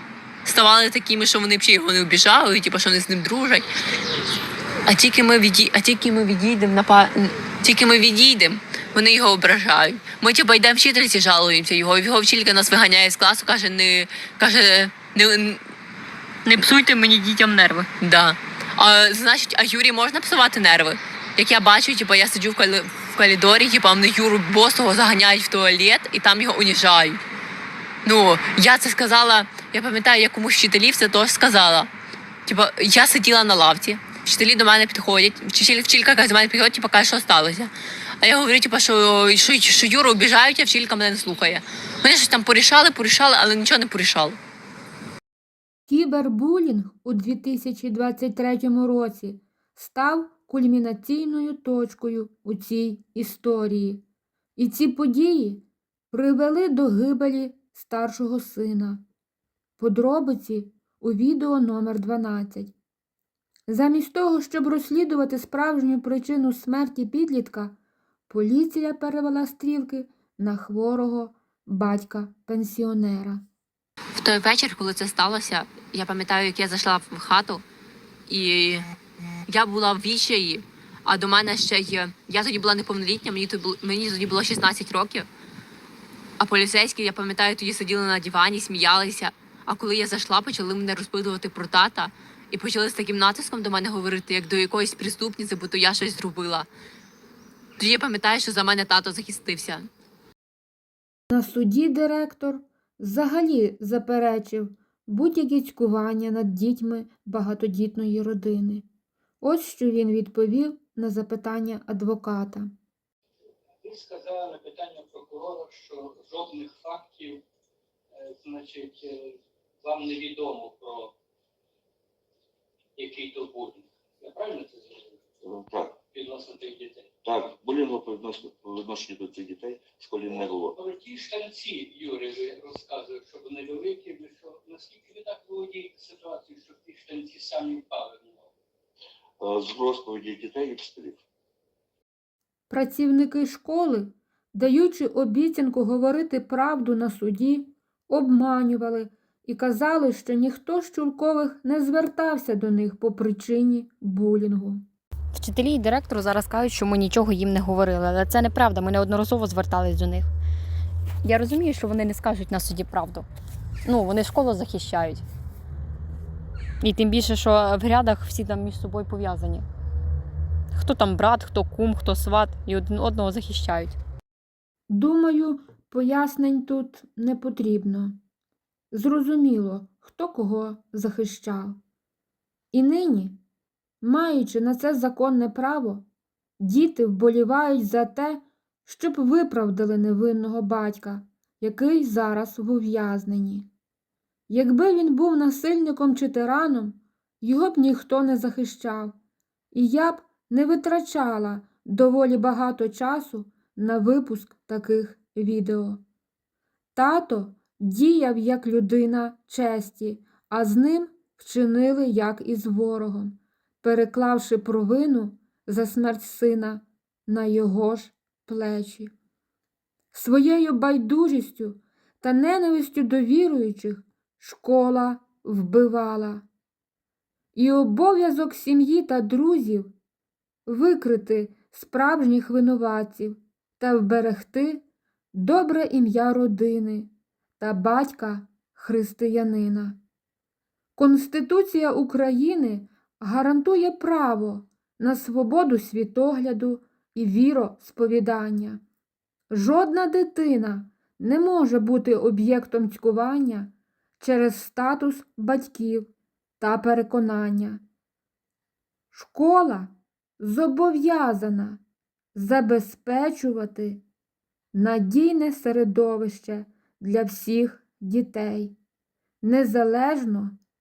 ставали такими, що вони взагалі його не обіжали, типа, що вони з ним дружать. А тільки ми а тільки ми відійдемо на па... тільки ми відійдемо, вони його ображають. Ми типа йдемо вчительці, жалуємося його. Його вчителька нас виганяє з класу, каже, не каже, не, Не псуйте мені дітям нерви. Да. А, значить, а Юрі можна псувати нерви? Як я бачу, типу, я сиджу в, калі... в коридорі, типу, а мене Юру босого заганяють в туалет і там його уніжають. Ну, я це сказала, я пам'ятаю, я комусь вчителів це теж сказала. Типу, я сиділа на лавці, вчителі до мене підходять, вчитель, вчителька яка до мене підходить, типу, каже, що сталося. А я говорю, типу, що, що, що Юру обіжають, а вчителька мене не слухає. Вони щось там порішали, порішали, але нічого не порішали. Кібербулінг у 2023 році став кульмінаційною точкою у цій історії. І ці події привели до гибелі старшого сина. Подробиці у відео номер 12. Замість того, щоб розслідувати справжню причину смерті підлітка, поліція перевела стрілки на хворого батька пенсіонера. В той вечір, коли це сталося, я пам'ятаю, як я зайшла в хату, і я була в відчаї, а до мене ще є. Я тоді була неповнолітня, мені тоді було, мені тоді було 16 років. А поліцейські, я пам'ятаю, тоді сиділи на дивані, сміялися. А коли я зайшла, почали мене розпитувати про тата і почали з таким натиском до мене говорити, як до якоїсь преступниці, бо то я щось зробила. Тоді я пам'ятаю, що за мене тато захистився. На суді директор взагалі заперечив будь-які цькування над дітьми багатодітної родини. Ось що він відповів на запитання адвоката. Ти сказала на питання прокурора, що жодних фактів, е, значить, е, вам невідомо про який то булінг. Я правильно це зрозумів? Так, Відносно тих дітей. так, булінгу по відношенню до цих дітей в школі не було. Про ті штанці, Юрій, ви розказуєте, що вони великі, ви що, наскільки ви так володієте ситуацією, що ті штанці самі впали в нього? Е, З розповіді дітей і вчителів. Працівники школи, даючи обіцянку говорити правду на суді, обманювали і казали, що ніхто з Чулкових не звертався до них по причині булінгу. Вчителі і директору зараз кажуть, що ми нічого їм не говорили, але це неправда. Ми неодноразово звертались до них. Я розумію, що вони не скажуть на суді правду. Ну, вони школу захищають. І тим більше, що в рядах всі там між собою пов'язані. Хто там брат, хто кум, хто сват, і один одного захищають. Думаю, пояснень тут не потрібно. Зрозуміло, хто кого захищав. І нині, маючи на це законне право, діти вболівають за те, щоб виправдали невинного батька, який зараз в ув'язненні. Якби він був насильником чи тираном, його б ніхто не захищав, і я б не витрачала доволі багато часу на випуск таких відео. Тато діяв як людина честі, а з ним вчинили як із ворогом, переклавши провину за смерть сина на його ж плечі. Своєю байдужістю та ненавистю до віруючих школа вбивала. І обов'язок сім'ї та друзів викрити справжніх винуватців та вберегти добре ім'я родини та батька християнина. Конституція України гарантує право на свободу світогляду і віросповідання. Жодна дитина не може бути об'єктом цькування через статус батьків та переконання. Школа зобов'язана забезпечувати надійне середовище для всіх дітей, незалежно